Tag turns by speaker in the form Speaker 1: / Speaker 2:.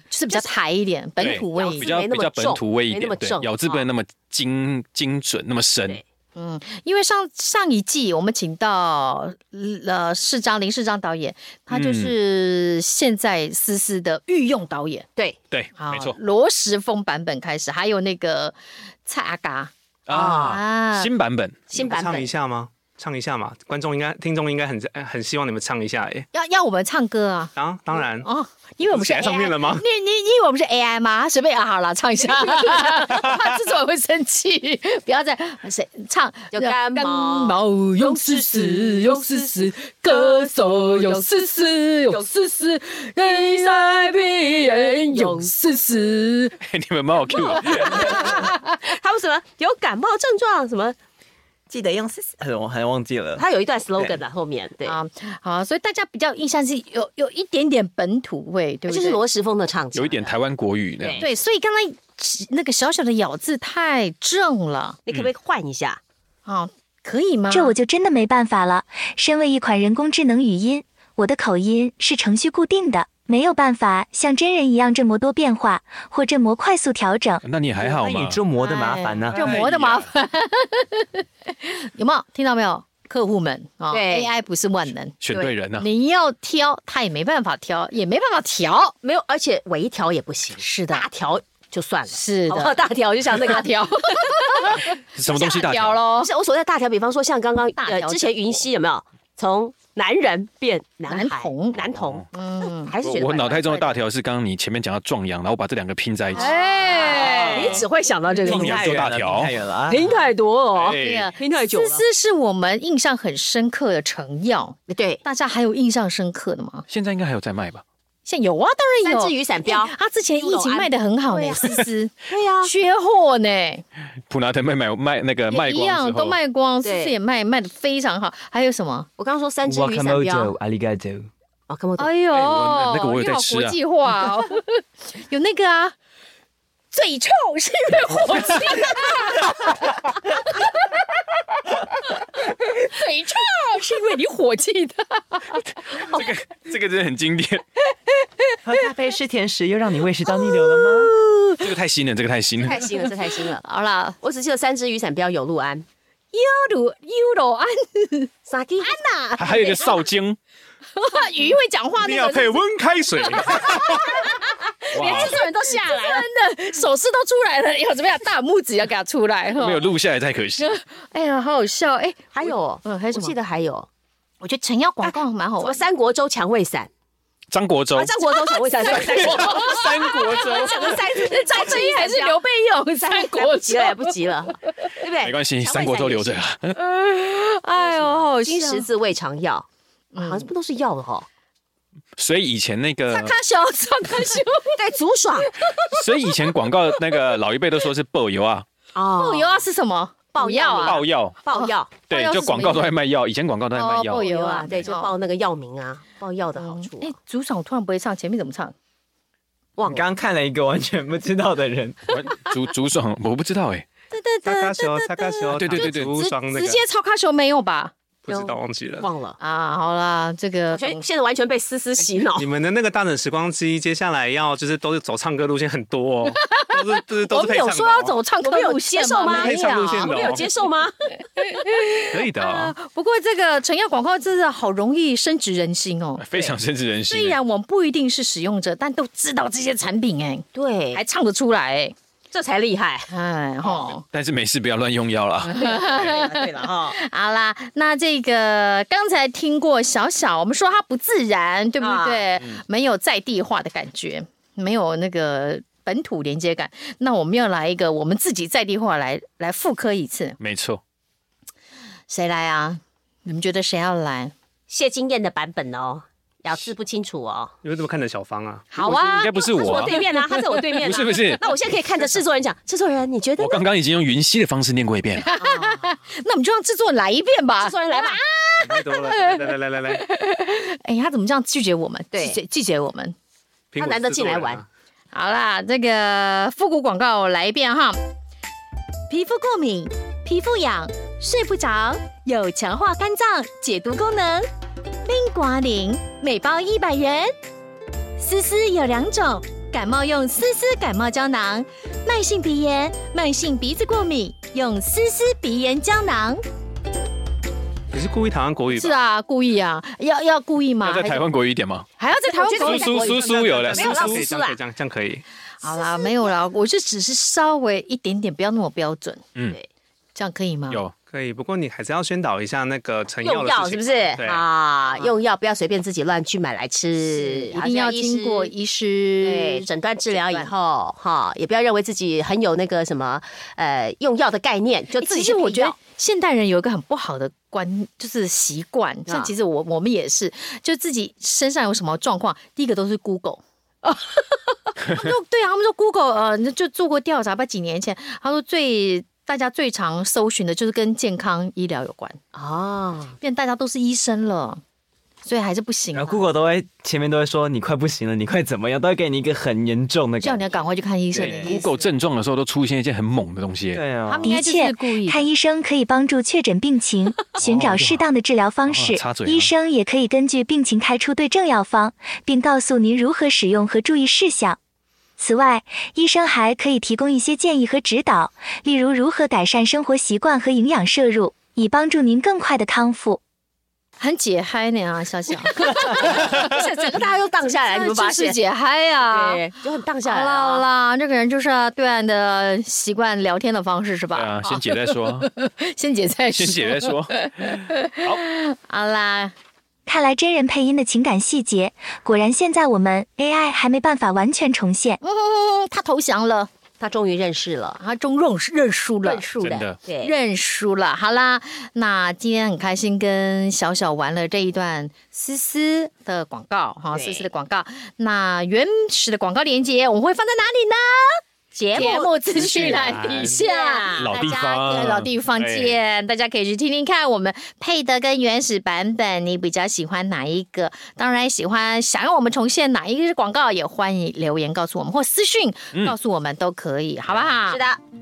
Speaker 1: 就是比较台一点，本土味
Speaker 2: 咬
Speaker 1: 一
Speaker 3: 比
Speaker 2: 字
Speaker 1: 点。
Speaker 3: 较
Speaker 2: 没那
Speaker 3: 比
Speaker 2: 么
Speaker 3: 较本
Speaker 2: 重
Speaker 3: 土味一
Speaker 2: 没那
Speaker 3: 点
Speaker 2: 么，
Speaker 3: 对
Speaker 2: 重，
Speaker 3: 咬字不能那么精精准，那么深
Speaker 2: 对。
Speaker 1: 因为上上一季我们请到呃市长林市长导演，他
Speaker 3: 嗯
Speaker 1: 就是现在思思的御用导演啊
Speaker 2: 对，
Speaker 3: 对，没错
Speaker 1: 罗时丰版本开始，还有那个蔡阿嘎
Speaker 3: 啊。
Speaker 1: 啊，
Speaker 3: 新版本
Speaker 2: 新版
Speaker 4: 唱
Speaker 2: 本
Speaker 4: 一下吗？唱一下嘛，观众应该、听众应该很很希望你们唱一下哎。
Speaker 1: 要要我们唱歌啊。
Speaker 4: 啊，当然，
Speaker 1: 哦，因为我们是
Speaker 4: 写在上
Speaker 1: AI
Speaker 4: 面了吗
Speaker 1: 你你你以为我们是 AI 吗？随便啊，好了，唱一下，他制作人会生气，不要再谁唱
Speaker 2: 有干毛
Speaker 1: 用丝丝，用丝丝，歌手用丝丝，用丝丝，人在鼻炎用丝丝，
Speaker 3: 你们蛮好 Q 的，
Speaker 2: 还有什么有感冒症状什么，
Speaker 5: 记得 用四四，
Speaker 2: 哎
Speaker 5: 呃我还忘记了。
Speaker 2: 它有一段 slogan 的后面，对，
Speaker 1: 啊，好，所以大家比较印象是有有一点点本土味，对不
Speaker 2: 就
Speaker 1: 对？
Speaker 2: 是罗时峰的唱腔，啊
Speaker 3: 有一点台湾国语那样。
Speaker 1: 对，所以刚才那个小小的咬字太正了
Speaker 2: 你可不可以换一下？
Speaker 1: 啊，可以吗？
Speaker 6: 这我就真的没办法了。身为一款人工智能语音，我的口音是程序固定的，没有办法像真人一样这么多变化或这么快速调整。
Speaker 3: 那你还好
Speaker 5: 那
Speaker 3: 吗
Speaker 5: 你？这磨的麻烦呢、
Speaker 1: 哎这磨的麻烦，有没有听到没有？客户们啊、
Speaker 2: 对
Speaker 1: a i 不是万能，
Speaker 3: 选对人啊了，
Speaker 1: 你要挑，他也没办法挑，也没办法调。
Speaker 2: 没有，而且微调也不行，
Speaker 1: 是的，
Speaker 2: 大调就算了，
Speaker 1: 是
Speaker 2: 好不好？
Speaker 1: 的，
Speaker 2: 大调我就想 那个
Speaker 1: 大，调，
Speaker 3: 什么东西大
Speaker 1: 调
Speaker 3: 条？
Speaker 1: 喽
Speaker 2: 不？是我所谓的大调，比方说像刚刚
Speaker 1: 大调
Speaker 2: 呃之前云溪有没有从男人变男
Speaker 1: 男
Speaker 2: 孩
Speaker 1: 童
Speaker 2: 男童，
Speaker 1: 嗯，
Speaker 2: 还是
Speaker 3: 我
Speaker 2: 觉得
Speaker 3: 我
Speaker 2: 怪
Speaker 3: 脑袋中的
Speaker 2: 怪
Speaker 3: 大条是刚刚你前面讲到壮阳，然后我把这两个拼在一起。
Speaker 1: 哎
Speaker 2: 的，你只会想到这个
Speaker 3: 听
Speaker 2: 东
Speaker 3: 你
Speaker 2: 西
Speaker 3: 要，
Speaker 5: 太
Speaker 3: 做
Speaker 5: 远
Speaker 3: 大
Speaker 5: 了，
Speaker 3: 条
Speaker 5: 太远了啊！
Speaker 2: 听太多哦，
Speaker 3: 哎
Speaker 1: 对呀，
Speaker 2: 听太久
Speaker 1: 思
Speaker 2: 了。
Speaker 1: 思是我们印象很深刻的成药，
Speaker 2: 对，
Speaker 1: 大家还有印象深刻的吗？
Speaker 3: 现在应该还有在卖吧？
Speaker 1: 像有啊，当
Speaker 2: 三
Speaker 1: 然有。
Speaker 2: 只雨伞标，
Speaker 1: 他之前疫情卖的很好
Speaker 2: 对
Speaker 1: 呢，
Speaker 2: 啊
Speaker 1: 思思
Speaker 2: 对啊呀，
Speaker 1: 缺货呢。
Speaker 3: 普拿藤卖卖卖那个卖
Speaker 1: 也一
Speaker 3: 光
Speaker 1: 样
Speaker 3: 之
Speaker 1: 都
Speaker 3: 后，
Speaker 1: 卖光，
Speaker 2: 对
Speaker 1: 思思也卖，卖的非常好。还有什么？
Speaker 2: 我刚刚说三只雨伞标
Speaker 5: Wakamoto，，阿里嘎多，
Speaker 2: 哦，看不懂，
Speaker 1: 哎呦，
Speaker 3: 我那个我有
Speaker 1: 你好
Speaker 3: 在吃啊
Speaker 1: 国际化哦，有那个啊，嘴臭是因为火气、嘴臭是因为你火气大。
Speaker 3: 这个这个真的很经典，
Speaker 5: 喝咖啡吃甜食又让你胃食道逆流了吗？
Speaker 3: 这个太新了，这个太新了。
Speaker 2: 太新了，这太新了。 好啦，我只记得三只雨伞标有路安、
Speaker 1: Euro Euro 安
Speaker 2: 傻鸡、安娜、
Speaker 3: 还还有一个少京，
Speaker 1: 鱼会讲话那
Speaker 4: 一定
Speaker 1: 个
Speaker 4: 要
Speaker 1: 人，
Speaker 4: 配温开水。
Speaker 1: 连
Speaker 3: 哇
Speaker 1: 制，作人都下来了，真的手势都出来了，以后怎么样？大拇指要给他出来哈
Speaker 3: 没。有录下来太可 惜。
Speaker 1: 哎呀，好好笑哎！
Speaker 2: 还有，
Speaker 1: 嗯还有什么
Speaker 2: 我记得还有
Speaker 1: 我觉得陈耀广告蛮好
Speaker 2: 什么
Speaker 1: 玩，
Speaker 2: 三国周蔷薇伞，
Speaker 3: 张国周
Speaker 2: 啊，，三国周蔷薇伞，对三国周，
Speaker 3: 三国周，
Speaker 2: 讲了三只，
Speaker 1: 张正义还是刘备用三国
Speaker 2: 急了，来不及了，对不对？
Speaker 3: 没关系，
Speaker 2: 蔷薇伞
Speaker 3: 三国周留着
Speaker 2: 也。是
Speaker 1: 哎呦，好好笑
Speaker 2: 金！十字胃肠药，好像不都是药了哈？
Speaker 3: 所以以前那 个，
Speaker 1: 他笑，张他笑，
Speaker 2: 对，竹爽
Speaker 3: 所以以前广告那个老一辈都说是爆油 啊，
Speaker 2: 哦
Speaker 1: 爆油啊是什么？
Speaker 2: 爆药啊
Speaker 3: 爆药，
Speaker 2: 爆药，
Speaker 3: 对
Speaker 1: 爆药，是
Speaker 3: 就
Speaker 1: 什么
Speaker 3: 广告都在卖药，以前广告都在卖
Speaker 1: 哦
Speaker 3: 药
Speaker 1: 爆。
Speaker 2: 有
Speaker 1: 油
Speaker 2: 啊
Speaker 1: 啊，，
Speaker 2: 对，就
Speaker 1: 哦。
Speaker 2: 报那个药名啊，报药的好处啊
Speaker 1: 哎，组长突然不会唱，前面怎么唱？
Speaker 2: 忘
Speaker 5: 你
Speaker 2: 了
Speaker 5: 刚刚看了一个完全不知道的人，
Speaker 3: 我竹竹爽，我不知道 哎，
Speaker 4: 擦卡修，擦卡修，
Speaker 3: 对对对对
Speaker 4: 无双那
Speaker 1: 直
Speaker 4: 个
Speaker 1: 接超卡球没有吧？
Speaker 4: 不知道忘记了。
Speaker 2: 哎忘了，
Speaker 1: 啊，好啦，这 个
Speaker 2: 我觉得现在完全被思思洗脑
Speaker 4: 你。们的那个大胆时光机，接下来要就是都是走唱歌路线很多哦，都是都是都
Speaker 1: 我
Speaker 4: 是配
Speaker 1: 们有
Speaker 4: 唱的哦
Speaker 1: 说要走唱
Speaker 2: 我
Speaker 1: 歌
Speaker 2: 们有
Speaker 1: 路
Speaker 2: 接
Speaker 1: 线
Speaker 2: 受吗？
Speaker 4: 可以上路线的哦
Speaker 2: 我们有接受吗？
Speaker 4: 可以的哦
Speaker 1: 啊，，不过这个成药广告真的好容易深植人心 哦。
Speaker 3: 非常深植人心欸
Speaker 1: 虽。然我们不一定是使用者，但都知道这些产品哎，
Speaker 2: 对
Speaker 1: 还，唱得出来
Speaker 2: 这才厉害。
Speaker 1: 哎，哎吼，
Speaker 3: 但是没事，不要乱用 药了。
Speaker 2: 对了哈，
Speaker 1: 好啦，那这个刚才听过小小，我们说它不自然，对不
Speaker 2: 啊
Speaker 1: 对？没有在地化的感觉，没有那个本土连接感。那我们要来一个我们自己在地化来来复刻一次，
Speaker 3: 没错，
Speaker 1: 谁来啊？你们觉得谁要来？
Speaker 2: 谢金燕的版本哦，咬字不清楚哦。
Speaker 4: 你们怎么看着小芳啊？
Speaker 1: 好啊
Speaker 3: 应，该不是我
Speaker 2: 我
Speaker 3: 啊，
Speaker 2: 对面啊，他在我对面、啊。
Speaker 3: 不是不是
Speaker 2: 那我现在可以看着制作人讲，制作人你觉得
Speaker 3: 我
Speaker 2: 呢？
Speaker 3: 刚刚已经用云溪的方式念过一遍了。
Speaker 1: 那我们就让制作人来一遍吧
Speaker 2: 制。作人来吧，
Speaker 4: 太多了，来来来来来，
Speaker 1: 哎，他怎么这样拒绝我们？
Speaker 2: 对
Speaker 1: 拒绝拒绝我们。
Speaker 4: 苹
Speaker 2: 他
Speaker 4: 果
Speaker 2: 难得进来玩
Speaker 4: 制作人
Speaker 1: 好
Speaker 4: 啊，
Speaker 1: 啦，这个复古广告来一遍哈。皮肤过敏、皮肤痒、睡不着，有强化肝脏解毒功能。冰瓜灵每包一百元。丝丝有两种，感冒用丝丝感冒胶囊，慢性鼻炎、慢性鼻子过敏用丝丝鼻炎胶囊。
Speaker 4: 你是故意台湾国语吧？
Speaker 1: 是啊，故意啊，要要故意吗？
Speaker 3: 要在台湾国语一点吗？
Speaker 1: 还要在台湾
Speaker 2: 我
Speaker 1: 国
Speaker 2: 觉得你
Speaker 1: 语
Speaker 3: 苏苏苏苏有了，
Speaker 4: 这
Speaker 3: 苏
Speaker 4: 样
Speaker 2: 苏
Speaker 4: 可以
Speaker 2: 苏
Speaker 4: 这
Speaker 2: 啦
Speaker 4: 样可以这样这样可以。
Speaker 1: 好啦，没有啦，我就只是稍微一点点，不要那么标准，
Speaker 3: 嗯，
Speaker 1: 这样可以吗？
Speaker 3: 有
Speaker 4: 可以，不过你还是要宣导一下那个成药
Speaker 2: 用
Speaker 4: 的
Speaker 2: 药
Speaker 4: 事
Speaker 2: 是
Speaker 4: 情
Speaker 2: 不是
Speaker 4: 对，
Speaker 2: 啊？用药不要随便自己乱去买来吃，
Speaker 1: 一定要经过
Speaker 2: 医师
Speaker 1: 医师
Speaker 2: 对诊断治疗以后哈，也不要认为自己很有那个什么呃用药的概念，就
Speaker 1: 欸
Speaker 2: 自
Speaker 1: 其
Speaker 2: 己去
Speaker 1: 实
Speaker 2: 配
Speaker 1: 我觉得
Speaker 2: 药
Speaker 1: 现代人有一个很不好的观，就是习惯。
Speaker 2: 啊
Speaker 1: 像其实我我们也是，就自己身上有什么状况，第一个都 是 Google。他们说对啊，他们说 Google 呃，就做过调查吧，几年前他说最大家最常搜寻的就是跟健康医疗有关，
Speaker 2: 啊，
Speaker 1: 变大家都是医生了，所以还是不行啊、
Speaker 5: 然后 Google 都会前面都会说你快不行了，你快怎么样，都会给你一个很严重的
Speaker 1: 叫
Speaker 5: 感
Speaker 1: 你
Speaker 5: 觉。
Speaker 1: 要赶快去看医生的意思。
Speaker 3: ，Google 症状的时候都出现一件很猛的东西。
Speaker 5: 对
Speaker 1: 他
Speaker 5: 啊
Speaker 1: 们，应该就是故意的
Speaker 6: 看医生可以帮助确诊病情，寻找适当的治疗方式
Speaker 3: 哦插嘴。啊
Speaker 6: 医生也可以根据病情开出对症药方，并告诉您如何使用和注意事项。此外，医生还可以提供一些建议和指导，例如如何改善生活习惯和营养摄入，以帮助您更快的康复。
Speaker 1: 很解嗨呢啊，笑笑，
Speaker 2: 不是整个大家都荡下来，你们发
Speaker 1: 就
Speaker 2: 现
Speaker 1: 是？解嗨呀、
Speaker 2: 对，就很荡下
Speaker 1: 好
Speaker 2: 来
Speaker 1: 啦好
Speaker 2: 啊。
Speaker 1: 啦，这个人就是对岸的习惯聊天的方式是吧？
Speaker 3: 对啊，先解再 说，
Speaker 1: 先解再说。
Speaker 3: 先解再说。
Speaker 1: 好啦，
Speaker 6: 看来真人配音的情感细节，果然现在我们 AI 还没办法完全重现。
Speaker 1: 嗯，他投降了，
Speaker 2: 他终于认识了，
Speaker 1: 他中认认输了
Speaker 2: 认。输
Speaker 3: 真的
Speaker 2: 对，
Speaker 1: 认输了，好啦，那今天很开心跟小小玩了这一段思思的广告哈，
Speaker 2: 对
Speaker 1: 思思的广告。那原始的广告链接我们会放在哪里呢？
Speaker 2: 节
Speaker 1: 节
Speaker 2: 目
Speaker 1: 目资讯栏底下，
Speaker 3: 老
Speaker 1: 大
Speaker 3: 地
Speaker 1: 家
Speaker 3: 方哎
Speaker 1: 对老地方
Speaker 3: 对
Speaker 1: 见，大家可以去听听看我们配的跟原始版本，你比较喜欢哪一个？当然喜欢想要我们重现哪一个广告，也欢迎留言告诉我们或私讯
Speaker 3: 嗯
Speaker 1: 告诉我们都可以，好不好？
Speaker 2: 是，的，